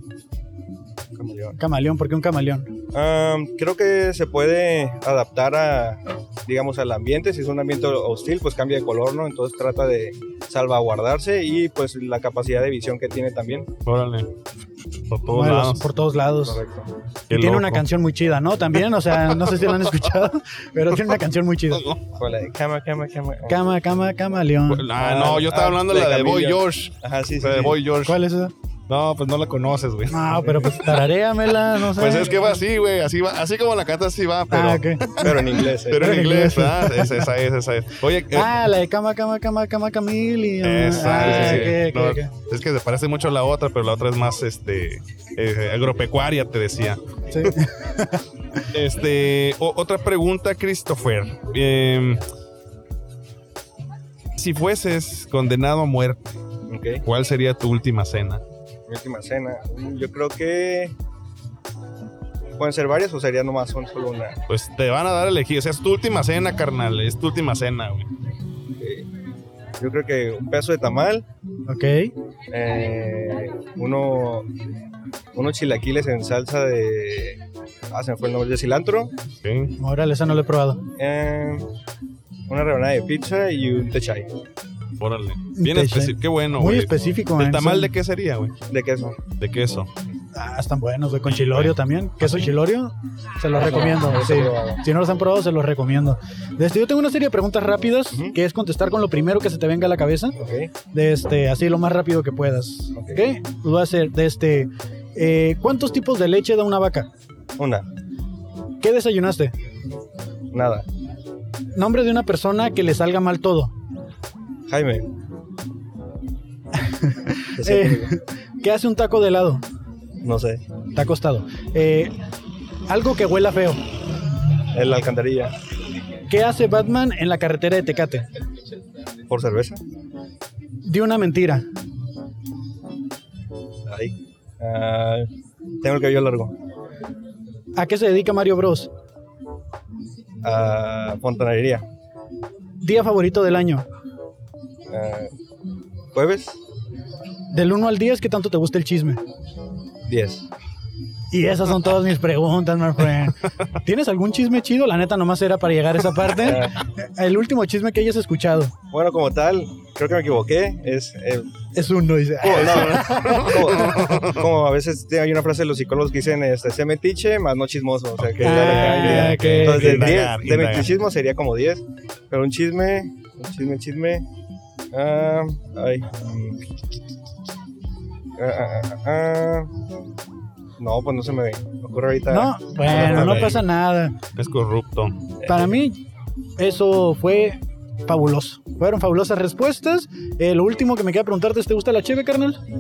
Un camaleón. Camaleón, ¿por qué un camaleón? Am, creo que se puede adaptar a, digamos, al ambiente. Si es un ambiente hostil, pues cambia de color, ¿no? Entonces trata de salvaguardarse y pues la capacidad de visión que tiene también. Órale. Por todos Bueno, lados. Por todos lados. Correcto. Qué Y tiene una loco. canción muy chida, ¿no? También, o sea, no sé si la han escuchado, pero tiene una canción muy chida. Con la de cama, cama, cama. Cama, cama, camaleón. Ah, no, yo estaba Ah, hablando de la de de Boy Camilo. George. Ajá, sí, sí. La de sí. Boy George. ¿Cuál es esa? No, pues no la conoces, güey. No, pero pues tararéamela, no sé. Pues es que va así, güey. Así va, así como la canta así va, pero, Ah, ok. Pero en inglés. eh. pero en Pero en inglés, ah, es- esa es, esa es. Oye, eh, Ah, la de cama, cama, cama, cama, camilion. Esa, ah, sí, sí, sí. ok, ok, No, es que se parece mucho a la otra, pero la otra es más este eh, agropecuaria, te decía. ok. Sí. Este, o- otra pregunta, Christopher. Em, si fueses condenado a muerte, Ok. ¿cuál sería tu última cena? Mi última cena. Yo creo que... ¿Pueden ser varias o sería nomás un- solo una? Pues te van a dar a elegir. O sea, es tu última cena, carnal. Es tu última cena, güey. Yo creo que un pedazo de tamal, Ok. eh, uno, unos chilaquiles en salsa de... Ah, se me fue el nombre de cilantro. Ok. Órale, esa no la he probado. Eh, una rebanada de pizza y un techay Órale. Bien Te- específico. Qué bueno, Muy güey. específico, ¿El man, tamal sí. de qué sería, güey? de queso. De queso. Ah, están buenos, güey. Con chilorio también. Queso chilorio, se los recomiendo. sí. Si no los han probado, se los recomiendo. Desde, yo tengo una serie de preguntas rápidas, Ujú. que es contestar con lo primero que se te venga a la cabeza. Ok. De este, así lo más rápido que puedas. Ok. ¿Ok? Lo voy a hacer. De este, eh, ¿Cuántos tipos de leche da una vaca? Una, ¿Qué desayunaste? nada. Nombre de una persona que le salga mal todo. Jaime. Te sé, Eh. ¿Qué hace un taco de helado? No sé. Está acostado. Eh, algo que huela feo. En la alcantarilla. ¿Qué hace Batman en la carretera de Tecate? ¿Por cerveza? Di una mentira. Ahí. Ah, tengo el cabello largo. ¿A qué se dedica Mario Bros? a Ah, fontanería. Día favorito del año. Ah, jueves, Del 1 al 10, ¿qué tanto te gusta el chisme? 10. Y esas son todas mis preguntas, my friend. ¿Tienes algún chisme chido? La neta nomás era para llegar a esa parte. Ah, El último chisme que hayas escuchado. bueno, como tal, creo que me equivoqué. Es, eh, Es uno, dice. como, no, no. Como- como Este, a veces te- hay una frase de los psicólogos que dicen, este, sé metiche, más no chismoso. O sea, que Ah, ok. Entonces, de, 10, Indagar, de indagar. metichismo sería como 10. Pero un chisme, un chisme, chisme. Ah, ay. mm. Ah, ah, ah, ah. No, pues no se me ocurre ahorita. No, bueno, no pasa nada. Es corrupto. Para mí, eso fue fabuloso. Fueron fabulosas respuestas. Eh, lo último que me queda preguntarte es, ¿te gusta la cheve, carnal?